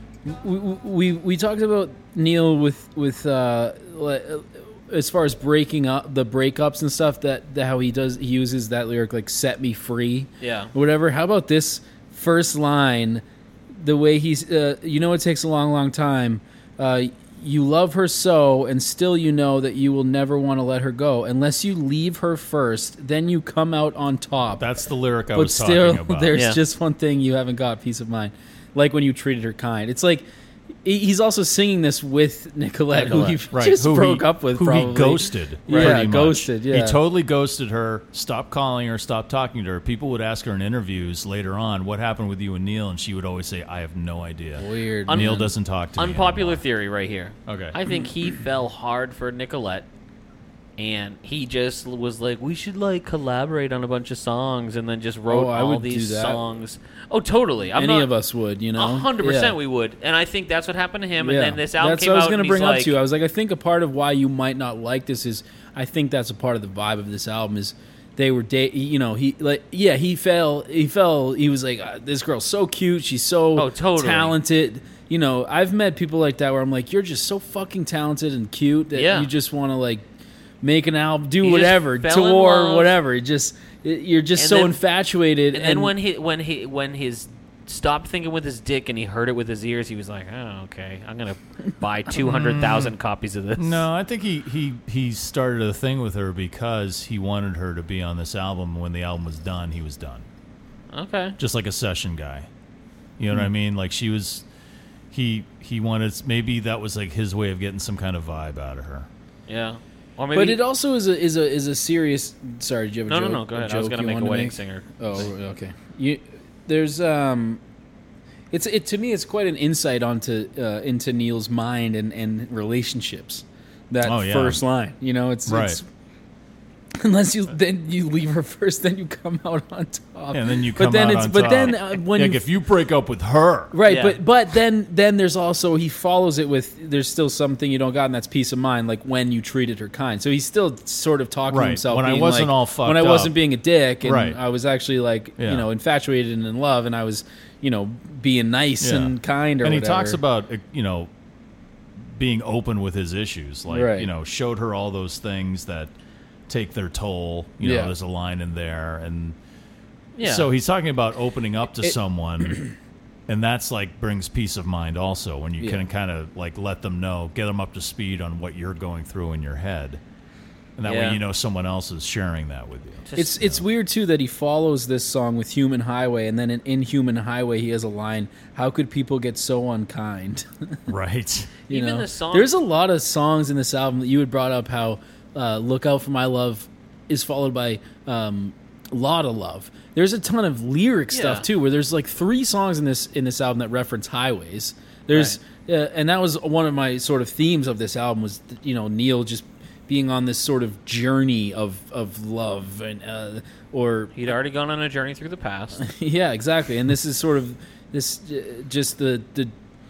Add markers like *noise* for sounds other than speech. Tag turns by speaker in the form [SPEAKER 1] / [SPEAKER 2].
[SPEAKER 1] we, we we talked about Neil with with uh, li- as far as breaking up the breakups and stuff that, that how he does he uses that lyric like "set me free"
[SPEAKER 2] Yeah.
[SPEAKER 1] or whatever. How about this first line? The way he's uh, you know it takes a long long time. Uh, you love her so, and still you know that you will never want to let her go unless you leave her first. Then you come out on top
[SPEAKER 3] that's the lyric I
[SPEAKER 1] but
[SPEAKER 3] was
[SPEAKER 1] still, *laughs*
[SPEAKER 3] talking about.
[SPEAKER 1] there's
[SPEAKER 2] Yeah.
[SPEAKER 1] just one thing you haven't got: peace of mind. Like when you treated her kind. It's like he- he's also singing this with Nicolette, who he
[SPEAKER 3] Nicolette, right,
[SPEAKER 1] just
[SPEAKER 3] who he-
[SPEAKER 1] broke up with.
[SPEAKER 3] who
[SPEAKER 1] probably.
[SPEAKER 3] he ghosted.
[SPEAKER 1] Yeah,
[SPEAKER 3] pretty much.
[SPEAKER 1] ghosted, yeah.
[SPEAKER 3] he totally ghosted her. Stopped calling her. Stopped talking to her. People would ask her in interviews later on, "What happened with you and Neil?" And she would always say, "I have no idea.
[SPEAKER 1] Weird.
[SPEAKER 2] Un-
[SPEAKER 3] Neil doesn't talk to me."
[SPEAKER 1] *clears throat*
[SPEAKER 2] Unpopular theory right here.
[SPEAKER 3] Okay.
[SPEAKER 2] I think he fell hard for Nicolette and he just was like, "We should like collaborate on a bunch of songs," and then just wrote
[SPEAKER 1] Oh, I
[SPEAKER 2] all
[SPEAKER 1] would do
[SPEAKER 2] these
[SPEAKER 1] that.
[SPEAKER 2] songs. Oh, totally. I'm
[SPEAKER 1] Any
[SPEAKER 2] not,
[SPEAKER 1] of us would, you know.
[SPEAKER 2] A hundred
[SPEAKER 1] Yeah.
[SPEAKER 2] percent, we would, and I think that's what happened to him. And
[SPEAKER 1] Yeah.
[SPEAKER 2] then this album
[SPEAKER 1] that's
[SPEAKER 2] came
[SPEAKER 1] what I was
[SPEAKER 2] out,
[SPEAKER 1] gonna
[SPEAKER 2] and
[SPEAKER 1] bring
[SPEAKER 2] he's
[SPEAKER 1] up
[SPEAKER 2] like,
[SPEAKER 1] to you. I was like, I think a part of why you might not like this is I think that's a part of the vibe of this album is they were da- you know he like yeah he fell he fell he was like "Ah, this girl's so cute she's so
[SPEAKER 2] Oh, totally.
[SPEAKER 1] talented you know I've met people like that where I'm like you're just so fucking talented and cute that
[SPEAKER 2] Yeah.
[SPEAKER 1] you just want to like make an album do
[SPEAKER 2] He just
[SPEAKER 1] whatever
[SPEAKER 2] fell in
[SPEAKER 1] tour
[SPEAKER 2] love.
[SPEAKER 1] whatever it just it, you're just
[SPEAKER 2] And
[SPEAKER 1] so
[SPEAKER 2] then-
[SPEAKER 1] infatuated
[SPEAKER 2] and then when he when he when his stopped thinking with his dick and he heard it with his ears, he was like, "Oh, okay,
[SPEAKER 1] *laughs*
[SPEAKER 2] I'm gonna buy two hundred thousand copies of this."
[SPEAKER 3] No, I think he, he, he started a thing with her because he wanted her to be on this album. When the album was done, he was done.
[SPEAKER 2] okay,
[SPEAKER 3] Just like a session guy. You know
[SPEAKER 1] Hmm.
[SPEAKER 3] what I mean? Like she was, he he wanted maybe that was like his way of getting some kind of vibe out of her.
[SPEAKER 2] yeah, or maybe
[SPEAKER 1] but it also is a is a is a serious. Sorry, did you have a
[SPEAKER 2] no, no,
[SPEAKER 1] joke?
[SPEAKER 2] no, go ahead.
[SPEAKER 1] joke
[SPEAKER 2] I was gonna
[SPEAKER 1] you
[SPEAKER 2] make a
[SPEAKER 1] wanted to
[SPEAKER 2] wedding singer.
[SPEAKER 1] Oh, okay. You, there's um, it's it to me. It's quite an insight onto uh, into Neil's mind and and relationships. That
[SPEAKER 3] Oh, yeah.
[SPEAKER 1] first line, you know, it's
[SPEAKER 3] Right.
[SPEAKER 1] It's, unless you then you leave her first, then you come out on top.
[SPEAKER 3] And then you come
[SPEAKER 1] but then
[SPEAKER 3] out
[SPEAKER 1] it's
[SPEAKER 3] on
[SPEAKER 1] but
[SPEAKER 3] top.
[SPEAKER 1] then uh, when
[SPEAKER 3] like
[SPEAKER 1] you
[SPEAKER 3] if you break up with her,
[SPEAKER 1] Right,
[SPEAKER 2] Yeah.
[SPEAKER 1] but but then then there's also he follows it with there's still something you don't got, and that's peace of mind, like when you treated her kind. So he's still sort of talking
[SPEAKER 3] Right,
[SPEAKER 1] to himself.
[SPEAKER 3] when I
[SPEAKER 1] being
[SPEAKER 3] wasn't
[SPEAKER 1] like-
[SPEAKER 3] all fucked
[SPEAKER 1] when I
[SPEAKER 3] up.
[SPEAKER 1] wasn't being a dick, and
[SPEAKER 3] Right.
[SPEAKER 1] I was actually like
[SPEAKER 3] Yeah.
[SPEAKER 1] you know infatuated and in love, and I was you know being nice
[SPEAKER 3] Yeah.
[SPEAKER 1] and kind, or
[SPEAKER 3] and he
[SPEAKER 1] whatever.
[SPEAKER 3] talks about uh, you know being open with his issues like
[SPEAKER 1] Right.
[SPEAKER 3] you know showed her all those things that take their toll you know
[SPEAKER 1] Yeah.
[SPEAKER 3] there's a line in there and
[SPEAKER 2] Yeah.
[SPEAKER 3] so he's talking about opening up to
[SPEAKER 1] *clears throat*
[SPEAKER 3] someone and that's like brings peace of mind also when you
[SPEAKER 1] Yeah.
[SPEAKER 3] can kind of like let them know get them up to speed on what you're going through in your head and that
[SPEAKER 2] Yeah.
[SPEAKER 3] way you know someone else is sharing that with you
[SPEAKER 1] It's it's weird too that he follows this song with Human Highway, and then in, in Human Highway he has a line: "How could people get so unkind?"
[SPEAKER 3] *laughs* right
[SPEAKER 1] You
[SPEAKER 2] Even
[SPEAKER 1] know,
[SPEAKER 2] the song-
[SPEAKER 1] There's a lot of songs in this album that you had brought up how uh, "Look Out for My Love" is followed by um, "Lot of Love." There's a ton of lyric
[SPEAKER 2] Yeah.
[SPEAKER 1] stuff too, where there's like three songs in this in this album that reference highways. There's uh, and that was one of my sort of themes of this album was you know Neil just being on this sort of journey of of love and uh, or
[SPEAKER 2] he'd already gone on a journey through the past.
[SPEAKER 1] yeah, exactly. And this is sort of this uh, just the the